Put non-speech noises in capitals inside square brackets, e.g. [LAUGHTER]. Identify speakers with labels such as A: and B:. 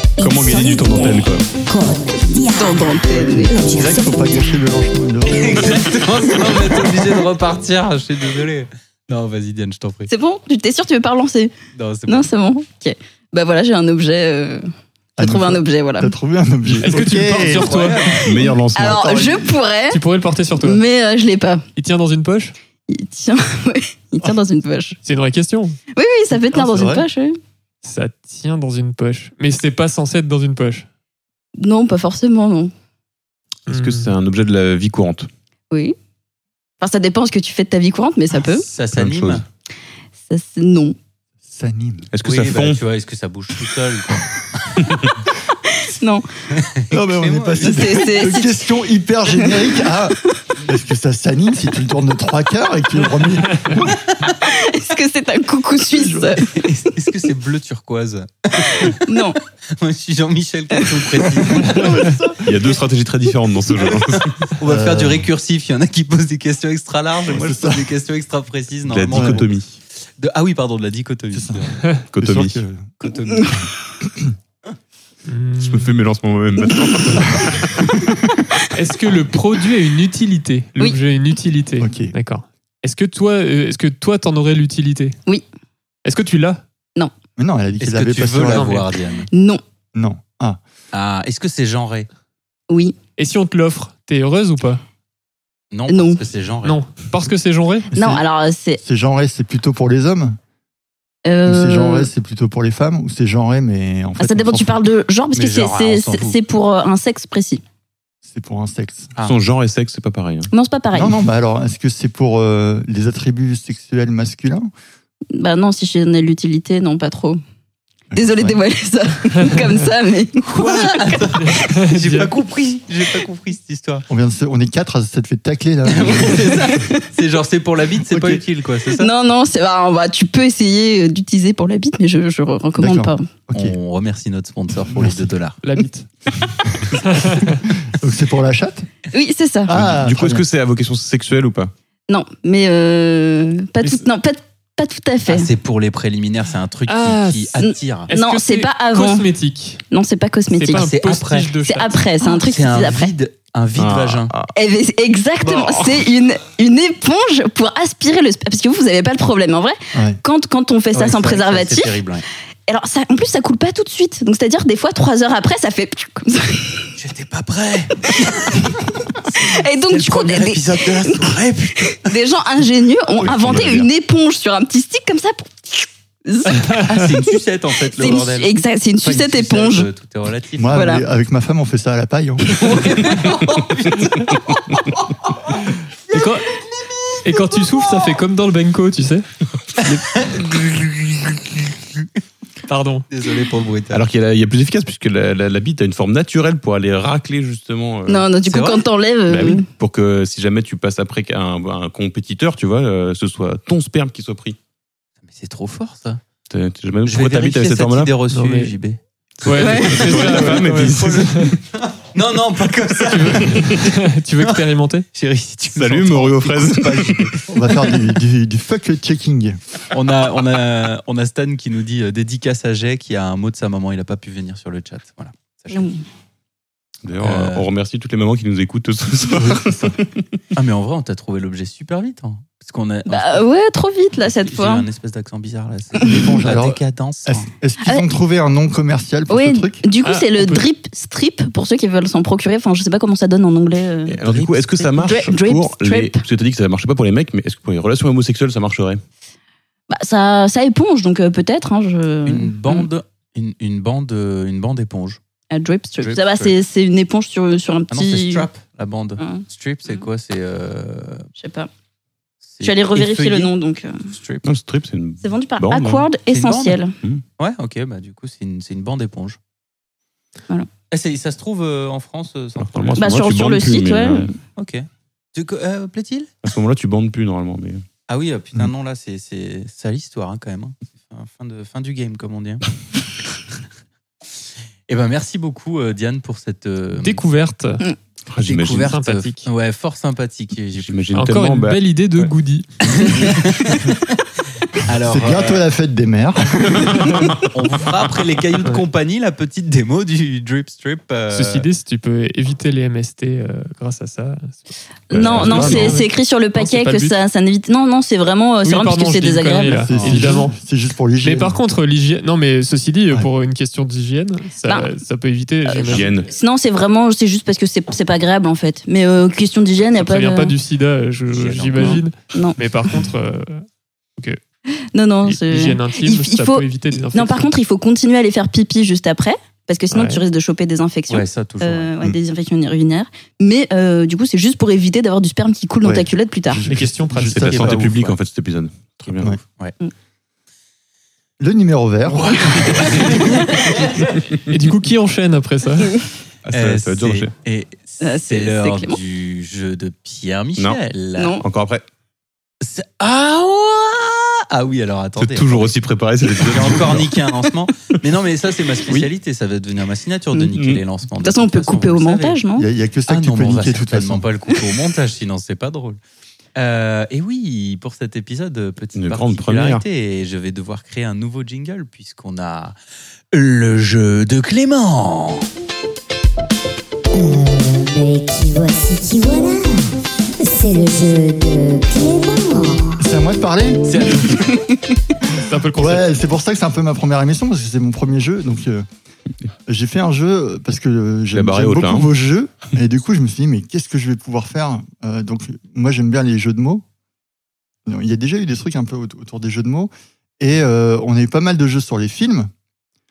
A: Comment gagner du temps d'antenne, quoi.
B: Con Diana. L'objet
C: Exact, faut pas
B: insolite
C: gâcher le lance
D: Exactement, sinon on va être obligé de repartir. Je suis désolé. Non, vas-y, Diane, je t'en prie.
E: C'est bon Tu t'es sûr tu veux pas relancer
D: Non, c'est bon.
E: Non, c'est bon. Ok. Bah voilà, j'ai un objet. euh, J'ai
C: Ah,
E: trouvé
C: donc,
E: un objet, voilà.
C: T'as trouvé un objet.
F: Est-ce que tu le portes sur toi
A: Meilleur lancement.
E: Alors, je pourrais,
F: Tu pourrais le porter sur toi.
E: mais euh, je l'ai pas.
F: Il tient dans une poche
E: Il tient, [LAUGHS] ouais, il tient dans une poche.
F: C'est une vraie question.
E: Oui, oui, ça peut tenir
C: Ah,
E: dans
C: c'est
E: une
C: vrai
E: poche. oui.
F: Ça tient dans une poche. Mais c'est pas censé être dans une poche.
E: Non, pas forcément, non.
A: Est-ce que
F: Hmm.
A: c'est un objet de la vie courante
E: Oui. Enfin, ça dépend ce que tu fais de ta vie courante, mais
C: Ah,
E: ça peut.
D: Ça
A: Plein de choses.
D: s'anime.
E: Ça, c'est- non.
A: [LAUGHS]
C: S'anime.
A: Est-ce que
D: Oui,
A: ça
D: bah,
A: fond
D: tu vois, est-ce que ça bouge tout seul quoi
C: [LAUGHS]
E: Non.
C: Non, mais on
D: Clément,
C: est passé
E: C'est-
C: [LAUGHS]
E: c'est-
C: de
E: si-
C: question hyper générique à est-ce que ça s'anime si tu le tournes de trois quarts et que tu le remets
E: Est-ce que c'est un
C: [LAUGHS]
E: coucou suisse
D: Est-ce est-ce que c'est bleu turquoise
E: Non.
D: [LAUGHS] Moi, je suis Jean-Michel, comme je vous précise.
A: Il y a deux stratégies très différentes dans ce
D: [LAUGHS]
A: jeu.
D: On va
C: Euh.
D: faire du récursif. Il y en a qui posent des questions extra larges. Moi, je
C: C'est
D: pose des questions extra précises.
A: La
D: Normalement,
A: dichotomie.
D: De- Ah oui, pardon, de la dichotomie.
C: C'est ça.
D: De-
A: Cotomie.
C: C'est sûr
D: dichotomie.
F: Hmm.
A: Je me fais mes lancements moi-même.
F: Est-ce que le produit a une utilité
E: Oui.
F: L'objet a une utilité.
C: que- Ok.
F: D'accord. Est-ce que toi, euh, est-ce que toi, t'en aurais l'utilité
E: Oui.
F: Est-ce que tu l'as
C: Mais non, elle a dit
D: Est-ce
C: qu'elle
D: que
C: avait
D: tu
C: pas
D: veux
C: sur la voie.
D: l'avoir, Diane
E: Non.
C: Non. Ah,
D: Ah, est-ce que c'est genré
E: Oui.
F: Et si on te l'offre, t'es heureuse ou pas
D: Non,
E: Non.
D: [LAUGHS] parce que c'est genré.
F: Non. Parce que c'est genré
E: Non,
C: C'est-
E: alors euh, c'est.
C: c'est genré, c'est plutôt pour les hommes Ou
E: Euh,
C: C'est genré, c'est plutôt pour les femmes ou c'est genré, mais en fait.
E: ah, ça
C: on
E: dépend,
C: s'en
E: tu
C: fout.
E: parles de genre, parce
C: Mais
E: que c'est-
C: genre,
E: c'est
C: on s'en
E: c'est-
C: fout.
E: c'est pour euh, un sexe précis.
C: C'est pour un sexe.
D: Ah.
A: Son genre et sexe, c'est pas pareil. hein.
E: Non, c'est pas pareil.
C: Non, non, bah alors, est-ce que c'est pour euh, les attributs sexuels masculins
E: Bah non, si j'en ai l'utilité, non, pas trop. Désolé de
C: Ouais.
E: dévoiler ça [LAUGHS] comme ça, mais.
D: [LAUGHS] J'ai pas compris. J'ai pas compris cette histoire.
C: on, vient de se- on est quatre, ça te fait
E: [LAUGHS]
C: tacler là.
D: c'est ça. C'est genre, c'est pour la bite, c'est
C: Ok.
D: pas utile, quoi. C'est ça.
E: Non, non, c'est bah, bah, tu peux essayer euh, d'utiliser pour la bite, mais je, je re- recommande pas.
C: D'accord. ok,
D: On remercie notre sponsor pour les 2 dollars.
E: [LAUGHS]
F: La bite.
C: donc c'est pour la chatte
E: Oui, c'est ça.
C: Ah,
A: du coup,
C: très
A: est-ce
C: bien.
A: que c'est à vocation sexuelle ou pas
E: Non, mais euh, pas
F: Mais
E: tout.
F: c'est-
E: Non, pas, pas tout à fait.
D: Ah, c'est pour les préliminaires, c'est un truc qui-
F: Ah,
D: qui,
F: c'est-
D: attire.
F: Est-ce
E: Non,
F: que
E: c'est pas avant.
F: Cosmétique.
E: non, c'est pas
F: C'est
E: cosmétique.
F: pas un
D: C'est après.
F: prestige de
E: C'est
F: chat.
E: après. C'est un truc qui
D: C'est
E: se
D: un
E: dit après.
D: vide, un vide
A: Ah,
D: vagin.
A: ah,
E: Eh ben, c'est exactement. C'est une, une éponge pour aspirer le sperme. Parce que vous, vous n'avez pas le problème. En vrai,
C: Ouais.
E: quand, quand on fait ça
D: Ouais,
E: sans
D: c'est vrai que ça,
E: préservatif,
D: C'est terrible. ouais.
E: alors ça, en plus, ça coule pas tout de suite. Donc, c'est-à-dire, des fois, trois heures après, ça fait. pfiou, comme ça.
D: J'étais pas prêt.
E: Et donc, du coup, des, des-
D: de la soirée, putain.
E: des gens ingénieux ont inventé
A: bien.
E: une éponge sur un petit stick comme ça pour. C'est
D: Ah, c'est une sucette en fait, le
E: une,
D: bordel.
E: exact, c'est une
D: Pas une
E: sucette éponge.
D: euh, Tout est relatif. [LAUGHS]
C: Moi,
E: Voilà.
C: avec- avec ma femme, on fait ça à la paille. hein.
F: Et quand, et quand tu souffles, ça fait comme dans le Benko, tu sais. Pardon.
D: Désolé pour le bruitage.
A: ah. Alors qu'il y, a- il y a plus efficace, puisque la, la- la bite a une forme naturelle pour aller racler justement. euh,
E: Non, non, du
D: C'est
E: coup,
D: vrai
E: quand t'enlèves.
A: bah
E: euh,
A: oui, pour que si jamais tu passes après un, un compétiteur, tu vois, euh, ce soit ton sperme qui soit pris.
D: Mais c'est trop fort ça.
A: T'as- t'as jamais-
D: Je vais
A: Pourquoi ta bite
D: vérifier
A: avec cette
D: cette
A: forme-là
D: idée reçue,
F: Non, mais-
D: JB.
F: Ouais,
E: Ouais.
F: c'est ça,
A: La femme,
F: ouais,
A: elle
F: ouais.
A: dit-
D: Non, non, pas comme ça.
F: [LAUGHS] Tu veux expérimenter
D: [LAUGHS] Chérie, si tu me
A: Salut,
D: sens-
A: Moru aux fraises.
C: On va faire du, du- du fuck checking.
D: On a, on, a, on a Stan qui nous dit euh, dédicace à Jay qui a un mot de sa maman. Il a pas pu venir sur le chat. Voilà.
E: euh,
A: D'ailleurs,
D: Euh.
A: on remercie toutes les mamans qui nous écoutent ce soir.
D: Ah, mais en vrai, on t'a trouvé l'objet super vite. hein. Parce qu'on a.
E: Bah ouais, trop vite là cette
D: J'ai
E: fois.
D: un espèce d'accent bizarre là. C'est l'éponge, la
C: Alors,
D: décadence. hein.
C: Est-ce est-ce qu'ils
E: Ah.
C: ont trouvé un nom commercial pour
E: Oui,
C: ce truc
E: du coup
F: Ah,
E: c'est le
F: on peut-
E: drip strip pour ceux qui veulent s'en procurer. Enfin, je sais pas comment ça donne en anglais. euh.
A: Et Alors du coup, est-ce que ça marche
E: Drip, drip,
A: pour les
E: strip.
A: Parce que t'as dit que ça marchait pas pour les mecs, mais est-ce que pour les relations homosexuelles ça marcherait
E: Bah, ça, ça éponge donc euh, peut-être. hein, je...
D: Une bande, une, une bande, euh, une bande éponge.
E: Un drip strip.
D: Drip
E: ça va,
D: strip.
E: c'est c'est une éponge sur sur un
D: Ah non, c'est
E: petit.
D: strap, la bande.
E: Hein,
D: Strip, c'est quoi C'est. euh,
E: je sais pas.
D: c'est
E: Je suis allée revérifier le
D: effeuillé.
E: nom donc. euh.
D: Strip.
A: Non, strip, c'est une...
E: C'est vendu par
A: Bande, hein.
E: Accord
D: une
E: Essentiel.
D: Ouais, ok, bah du coup, c'est une, c'est une bande éponge.
E: Voilà.
D: Ah, c'est- ça se trouve euh, en France euh, sans
A: Alors,
D: problème.
A: normalement, à ce
E: Bah, sur-
A: moment-là, tu
E: sur
A: bandes
E: le
A: plus,
E: site,
A: mais,
E: ouais.
A: euh,
D: Ok. Tu co- euh, plaît-il
A: À ce moment-là, tu bandes plus normalement. Mais...
D: Ah oui, euh, putain, non, là, c'est c'est sale histoire hein, quand même. hein. C'est fin- Fin, de, fin du game, comme on dit. hein. Eh ben, merci beaucoup, euh, Diane, pour cette euh,
F: Découverte.
A: Ah, j'imagine-
D: découverte.
F: sympathique.
D: euh, ouais, fort sympathique. J'ai-
A: J'imagine
F: Encore
A: tellement.
F: une
A: bah,
F: belle idée de
A: ouais.
F: goodie.
D: Alors,
C: C'est bientôt
D: euh,
C: la fête des
D: [LAUGHS]
C: mères.
D: on vous fera après les cailloux de compagnie la petite démo du drip strip. euh,
F: Ceci dit, si tu peux éviter les MST euh, grâce à ça. Euh,
A: Ouais,
E: non,
A: c'est
E: non,
A: pas
E: c'est
A: mal.
E: c'est écrit sur le paquet
F: c'est pas
E: que
F: le but.
E: ça, ça n'évite. Non, non, c'est vraiment, euh, c'est
F: Oui,
E: vraiment parce
F: pardon,
E: que c'est
F: je dis une connerie,
E: désagréable.
F: là.
C: C'est- c'est
F: Évidemment.
C: juste- C'est juste pour l'hygiène.
F: Mais par contre, l'hygiène. Non, mais ceci dit,
C: Ouais.
F: pour une question d'hygiène, ça,
E: Ben,
F: ça peut éviter. j'imagine.
A: Hygiène.
E: Sinon, c'est vraiment, c'est juste parce que c'est c'est pas agréable en fait. Mais euh, question d'hygiène, euh, y
F: Ça
E: a pas.
F: prévient
E: de-
F: pas du sida, euh, je-
D: Hygiène,
F: j'imagine.
E: Non.
F: Mais par contre, euh,
E: Non, non. c'est-
F: l'hygiène intime,
E: il- il
F: ça
E: faut-
F: peut éviter des infections.
E: Non, par contre, il faut continuer à aller faire pipi juste après, parce que sinon
F: Ouais.
E: tu risques de choper des infections.
D: Ouais, ça, toujours. ouais.
E: Euh,
F: Mm.
E: ouais, des infections urinaires. Mais euh, du coup, c'est juste pour éviter d'avoir du sperme qui coule dans
C: Ouais.
E: ta culotte plus tard.
F: Les questions pratiques.
A: C'est la
C: qui est
A: santé
C: pas
A: publique
D: ouf,
A: en fait, cet épisode. Très bien.
C: Ouais. Le numéro vert.
F: Et du coup, qui enchaîne
E: [LAUGHS]
F: après ça
A: Ah, ça, ça va
D: Euh,
A: être dur,
D: c'est-
A: Roger.
D: Et
E: Euh, c'est-
D: c'est
E: c'est
D: l'heure
E: Clément.
D: du jeu de Pierre Michel.
E: Non.
A: Encore après.
D: C'est- Ah ouais Ah oui, alors attendez.
A: C'est toujours aussi préparé cet épisode.
D: J'ai encore niqué un
A: [LAUGHS]
D: lancement. Mais non, mais ça, c'est ma spécialité. Ça va devenir ma signature de
A: Mm,
D: niquer
A: mm.
D: les lancements.
E: De toute façon, on peut couper
D: vous
E: au
D: le savez.
E: montage, non
C: Il n'y a, que ça
D: Ah
C: que tu
D: non,
C: peux
D: mais on va
C: niquer de toute
D: certainement
C: façon.
D: pas le couper au montage, sinon c'est pas drôle. Euh, et oui, pour cet épisode, petite
A: Une grande
D: particularité, et je vais devoir créer un nouveau jingle puisqu'on a le jeu de Clément.
B: Mais qui voici, qui voilà. C'est le jeu de Clément.
C: C'est à moi de parler
D: C'est à nous.
F: C'est un peu le concept.
C: Ouais, c'est pour ça que c'est un peu ma première émission, parce que c'est mon premier jeu. Donc, euh, j'ai fait un jeu parce que euh,
A: La
C: j'aime
A: barre est
C: j'aime
A: haute,
C: beaucoup
A: là, hein.
C: vos jeux. Et du coup, je me suis dit, mais qu'est-ce que je vais pouvoir faire Euh, Donc, moi, j'aime bien les jeux de mots. Non, Il y a déjà eu des trucs un peu aut- autour des jeux de mots. Et euh, on a eu pas mal de jeux sur les films.